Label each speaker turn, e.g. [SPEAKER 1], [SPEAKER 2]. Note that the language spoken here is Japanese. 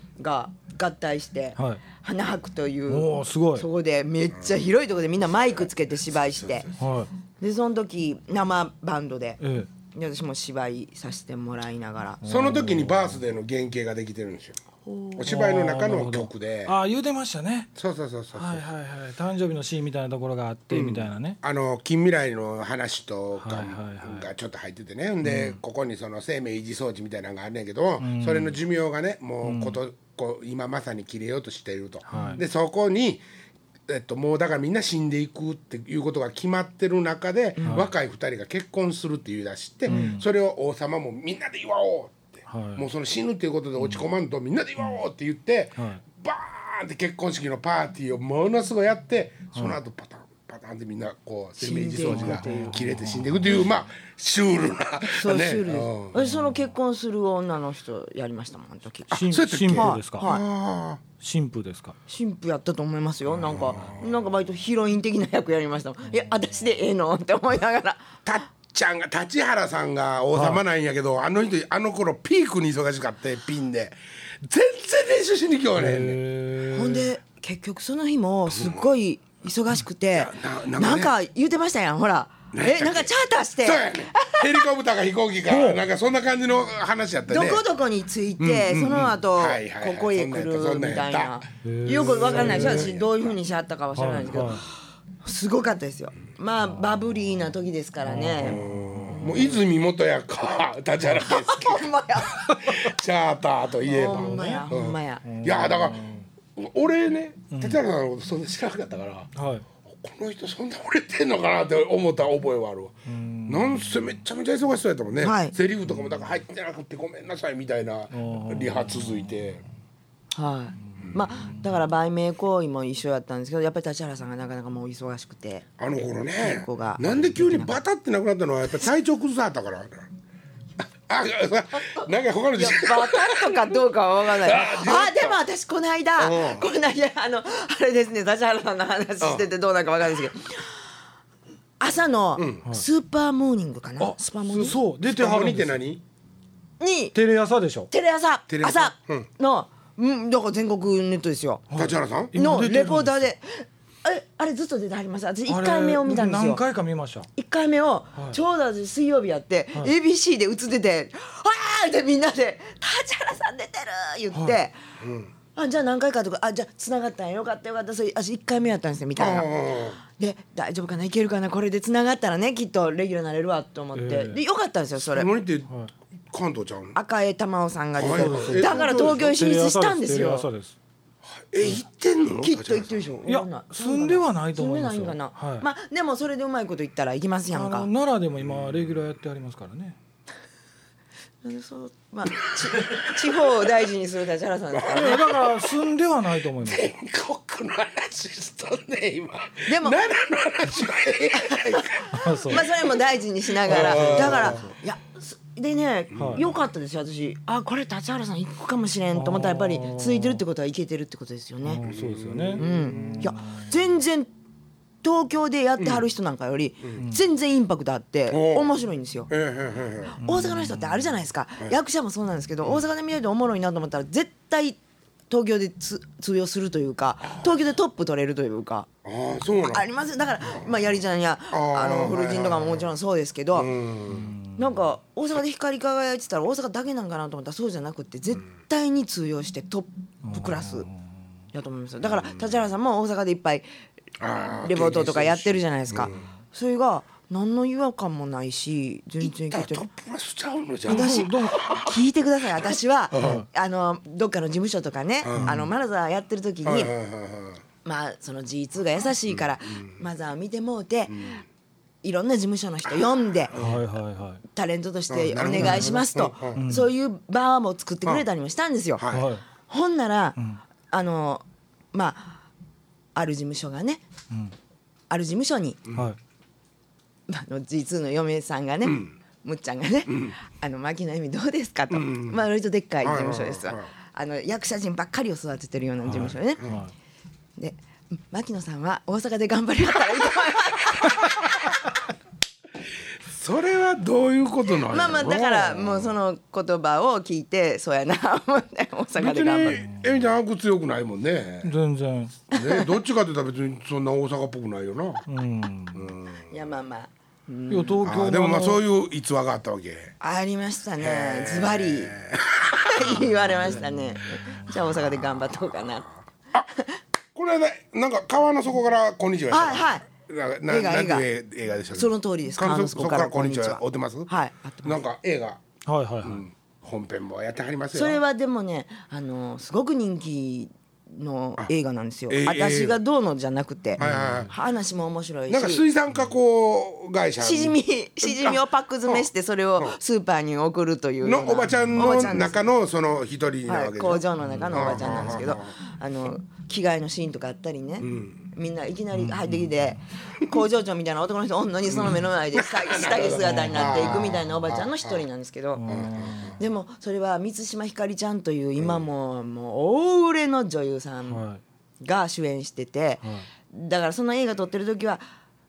[SPEAKER 1] が合体して、
[SPEAKER 2] はい
[SPEAKER 1] 花博とい
[SPEAKER 2] え
[SPEAKER 1] う
[SPEAKER 2] おおすごい
[SPEAKER 1] そこでめっちゃ広いところでみんなマイクつけて芝居して
[SPEAKER 2] はい
[SPEAKER 1] でその時生バンドで
[SPEAKER 2] え
[SPEAKER 1] で私も芝居させてもらいながら
[SPEAKER 3] その時にバースデーの原型ができてるんですよお芝居の中の曲
[SPEAKER 2] え
[SPEAKER 3] で
[SPEAKER 2] ああ言うてましたね
[SPEAKER 3] そうそうそうそう
[SPEAKER 2] はいはいはい誕生日のシーンみたいなところがあってみたいなね
[SPEAKER 3] あの近未来の話とか
[SPEAKER 2] はいはいはい
[SPEAKER 3] がちょっと入っててね、で、ここにその生命維持装置みたいなのがあんねんけど、それの寿命がねもうこと、こう今まさに切れようとしていると、でそこに、えっと、もうだからみんな死んでいくっていうことが決まってる中で、若い2人が結婚するって言い出して、それを王様もみんなで祝おうって、
[SPEAKER 2] はい
[SPEAKER 3] もうその死ぬっていうことで落ち込まんと、みんなで祝おうって言って、
[SPEAKER 2] はい
[SPEAKER 3] バーンって結婚式のパーティーをものすごいやってその後パタンパタンってみんなこう生命維持装置が切れて死んでいくというまあシュールな
[SPEAKER 1] そうシュール
[SPEAKER 3] ね
[SPEAKER 1] です
[SPEAKER 3] うん
[SPEAKER 1] 私その結婚する女の人やりましたもんあの時
[SPEAKER 2] 新
[SPEAKER 3] そうやったっけ
[SPEAKER 2] 新婦です
[SPEAKER 1] はい
[SPEAKER 2] か
[SPEAKER 1] はい
[SPEAKER 3] あ
[SPEAKER 2] 新婦ですか
[SPEAKER 1] 神父やったと思いますよなんかなんか割とヒロイン的な役やりましたもんいや私でええのって思いながら
[SPEAKER 3] ーたっちゃんが立原さんが王様なんやけどあの人あの頃ピークに忙しかったピンで全然練習しに来ようねんね
[SPEAKER 1] ほんで結局その日もすっごい忙しくて
[SPEAKER 3] な
[SPEAKER 1] な
[SPEAKER 3] なんんか
[SPEAKER 1] か言うてましたやんほら
[SPEAKER 3] 何やったっ
[SPEAKER 1] え
[SPEAKER 3] け
[SPEAKER 1] なんかチャーターして
[SPEAKER 3] そうやねヘリコプターか飛行機かなんかそんな感じの話やった
[SPEAKER 1] ど
[SPEAKER 3] ね
[SPEAKER 1] こどこに着いて、その後、
[SPEAKER 3] はいはいはい
[SPEAKER 1] ここへ来る
[SPEAKER 3] そん
[SPEAKER 1] み
[SPEAKER 3] なんや
[SPEAKER 1] た
[SPEAKER 3] ったそんなんやった
[SPEAKER 1] いな
[SPEAKER 3] へ
[SPEAKER 1] よくわかんないです私どういうふうにしはったかは知らないですけど、
[SPEAKER 2] はいは
[SPEAKER 1] すごかったですよまあバブリーな時ですからね
[SPEAKER 3] もう泉元也か 立原圭介
[SPEAKER 1] ほんまや
[SPEAKER 3] チャーターといえば
[SPEAKER 1] ほんまやほんまや
[SPEAKER 3] いやだから俺ね立原さんのことそんな知らなかったから、
[SPEAKER 2] はい
[SPEAKER 3] この人そんな売れてんのかなって思った覚えはあるわなんせめちゃめちゃ忙しそうやったもんね、
[SPEAKER 1] はい
[SPEAKER 3] セリフとかもだから入ってなくてごめんなさいみたいなリハ続いて
[SPEAKER 1] はいまあだから売名行為も一緒やったんですけどやっぱり立原さんがなかなかもう忙しくて
[SPEAKER 3] あの頃ね
[SPEAKER 1] 子が
[SPEAKER 3] なんで急にバタってなくなったのはやっぱり体調崩さはったからああなんか他の
[SPEAKER 1] い
[SPEAKER 3] 自
[SPEAKER 1] や
[SPEAKER 3] 信
[SPEAKER 1] バカとかどうかは分からない
[SPEAKER 3] あ
[SPEAKER 1] あでも私この間
[SPEAKER 3] うん
[SPEAKER 1] この間あのあれですね指原さんの話しててどうなんか分かんないですけど朝のスーパーモーニングかな、スーパーモーニング
[SPEAKER 2] そう出ては
[SPEAKER 3] ハ
[SPEAKER 2] る
[SPEAKER 3] モ
[SPEAKER 2] ん
[SPEAKER 3] ニっ
[SPEAKER 2] で
[SPEAKER 3] て
[SPEAKER 2] すよ
[SPEAKER 3] 何
[SPEAKER 1] に
[SPEAKER 2] テレ朝でしょ
[SPEAKER 1] テレ朝
[SPEAKER 3] テレ朝
[SPEAKER 1] 朝の、うん、だから全国ネットですよ
[SPEAKER 3] 立原さん
[SPEAKER 2] 今
[SPEAKER 1] の
[SPEAKER 2] 出てるんです
[SPEAKER 1] レポーターであれあれずっと出てはります私
[SPEAKER 2] あ
[SPEAKER 1] 1
[SPEAKER 2] れ
[SPEAKER 1] 回目を見たんですよ
[SPEAKER 2] 何回か見ました
[SPEAKER 1] 1回目を
[SPEAKER 2] い
[SPEAKER 1] ちょうど私水曜日やって、ABC で映ってて「あー!」ってみんなで「立原さん出てる!」言って、
[SPEAKER 2] は
[SPEAKER 1] あじゃあ何回かとか「あじゃあつながったんやよかったよかったそれ私1回目やったんですね」みたいな。
[SPEAKER 3] あ
[SPEAKER 1] で大丈夫かないけるかなこれでつながったらねきっとレギュラーになれるわと思って、
[SPEAKER 2] ええ
[SPEAKER 1] でよかったんですよそれ
[SPEAKER 3] ハモニって関東ちゃうん
[SPEAKER 1] 赤江玉緒さんが出
[SPEAKER 3] はいそうです
[SPEAKER 1] てだから東京に進出したんです
[SPEAKER 2] テレ
[SPEAKER 1] よ
[SPEAKER 2] 朝です
[SPEAKER 3] え行ってんの
[SPEAKER 1] きっと行ってるでしょ
[SPEAKER 2] いや
[SPEAKER 1] わかんない
[SPEAKER 2] 住んではないと思います
[SPEAKER 1] 住
[SPEAKER 2] よ
[SPEAKER 1] んでないんかな、
[SPEAKER 2] はい
[SPEAKER 1] まあでもそれでうまいこと言ったら行きます
[SPEAKER 2] テレ
[SPEAKER 1] や
[SPEAKER 2] 朝
[SPEAKER 1] ん
[SPEAKER 2] ですあ
[SPEAKER 1] か
[SPEAKER 2] の奈良でも今レギュラーやってありますからね
[SPEAKER 1] なんでそうまあち地方を大事にする立原さんですから
[SPEAKER 2] いやだから住んではないと思います
[SPEAKER 3] 全国の話しとんねん今
[SPEAKER 1] でも
[SPEAKER 3] 奈良の話はええやんか
[SPEAKER 2] あそう
[SPEAKER 1] ま あそれも大事にしながら
[SPEAKER 3] あー
[SPEAKER 1] だからいやすでね、
[SPEAKER 2] はい
[SPEAKER 1] よかったですよ私あこれ立原さん行くかもしれんと思ったらやっぱり続いてるってことはいけてるってことですよ
[SPEAKER 2] うん
[SPEAKER 1] ね。
[SPEAKER 2] そうですよね、
[SPEAKER 1] うん、いや全然東京でやってはる人なんかより全然インパクトあって
[SPEAKER 3] おー
[SPEAKER 1] 面白いんですよ。
[SPEAKER 3] ええええええ
[SPEAKER 1] 大阪の人ってあるじゃないですか、役者もそうなんですけど、大阪で見れておもろいなと思ったら絶対東京でつ通用するというか東京でトップ取れるというか
[SPEAKER 3] ああそうなん
[SPEAKER 1] ありますよだから、まあ、やりちゃんや
[SPEAKER 3] あー
[SPEAKER 1] あの古人とかももちろんそうですけど、
[SPEAKER 3] うん
[SPEAKER 1] なんか大阪で光り輝いてたら大阪だけなんかなと思ったらそうじゃなくて絶対に通用してトップクラスやと思いますよだから立原さんも大阪でいっぱい
[SPEAKER 3] あー
[SPEAKER 1] レポートとかやってるじゃないですか。それが何の違和感もないし全然い
[SPEAKER 3] だ
[SPEAKER 1] け
[SPEAKER 3] から
[SPEAKER 1] て
[SPEAKER 3] ト
[SPEAKER 1] る
[SPEAKER 3] ップラスちゃうのじゃん
[SPEAKER 1] 私聞いてください私はあのどっかの事務所とかねあのマラザーやってる時
[SPEAKER 3] はい
[SPEAKER 1] に
[SPEAKER 3] はいはいはい
[SPEAKER 1] まあその G2 が優しいからマザーを見てもうていろんな事務所の人呼んで
[SPEAKER 2] はいはいは
[SPEAKER 1] タレントとして
[SPEAKER 3] う
[SPEAKER 1] お
[SPEAKER 3] んなるほど
[SPEAKER 1] 願いしますとそういう場も作ってくれたりもしたんですよ。
[SPEAKER 3] はい
[SPEAKER 2] はい
[SPEAKER 1] ほんなら、あのまあある事務所がね、ある事務所に、
[SPEAKER 2] はい
[SPEAKER 1] あの G2 の嫁さんがね、むっちゃんがね「あの牧野由美どうですかと」まあ割とでっかい事務所ですわ、
[SPEAKER 3] はいはいは
[SPEAKER 1] あの役者陣ばっかりを育ててるような事務所でね、
[SPEAKER 2] は
[SPEAKER 1] で牧野さんは大阪で頑張りはったらいいと思います
[SPEAKER 3] それはどういうことなの
[SPEAKER 1] まあまあだからもうその言葉を聞いてそうやな 思って大阪
[SPEAKER 3] 別
[SPEAKER 1] で
[SPEAKER 3] に
[SPEAKER 1] 頑張る。
[SPEAKER 3] えみちゃん悪強くないもんね
[SPEAKER 2] い全然
[SPEAKER 3] ねどっちかって言ったら別にそんな大阪っぽくないよな
[SPEAKER 2] うん
[SPEAKER 1] いやまあまあ
[SPEAKER 2] いや東京
[SPEAKER 3] あ
[SPEAKER 2] の
[SPEAKER 3] でもまあそう
[SPEAKER 2] う
[SPEAKER 3] いう逸話があったわけ
[SPEAKER 1] ありましたねズバリ 言われましたねじゃあ大阪で頑張っとこうかな
[SPEAKER 3] この間なんか川の底から「こんにちは」した
[SPEAKER 1] はいはい
[SPEAKER 3] なんかな
[SPEAKER 1] 映画
[SPEAKER 3] なんていう映画でしたっけ
[SPEAKER 1] その通りです
[SPEAKER 3] 川の底
[SPEAKER 1] 川の底
[SPEAKER 3] か
[SPEAKER 1] から
[SPEAKER 3] 「
[SPEAKER 1] ら
[SPEAKER 3] こんにちは」
[SPEAKER 1] こ
[SPEAKER 3] 追っ
[SPEAKER 1] ん
[SPEAKER 3] て
[SPEAKER 1] にちは
[SPEAKER 3] ます
[SPEAKER 1] はい合ってます
[SPEAKER 3] なんか映画
[SPEAKER 2] はいはいはい、
[SPEAKER 3] 本編もやってはりますよ
[SPEAKER 1] それはでもねあのすごく人気の映画なんですよ
[SPEAKER 3] ええ
[SPEAKER 1] 私がどうのじゃなく
[SPEAKER 3] は
[SPEAKER 1] て
[SPEAKER 3] いはいはい
[SPEAKER 1] 話も面白い
[SPEAKER 3] なんか
[SPEAKER 1] し
[SPEAKER 3] 水産加工会社
[SPEAKER 1] しじみしじみをパック詰めしてそれをスーパーに送るというよう
[SPEAKER 3] の
[SPEAKER 1] な
[SPEAKER 3] おばちゃんの
[SPEAKER 1] おばちゃです
[SPEAKER 3] 中のその一人な
[SPEAKER 1] は
[SPEAKER 3] わ
[SPEAKER 1] い、
[SPEAKER 3] けでしょ
[SPEAKER 1] 工場の中のおばちゃんなんですけ
[SPEAKER 3] う
[SPEAKER 1] どあの着替えのシーンとかあったりね、みんないきなり入ってきて、工場長みたいな男の人おんのにその目の前で下下着姿になっていくみたいなおばちゃんの一人なんですけど、でもそれは満島ひかりちゃんという今もうもう大売れの女優さ
[SPEAKER 2] は
[SPEAKER 1] んが主演してて、だからその映画撮ってる時は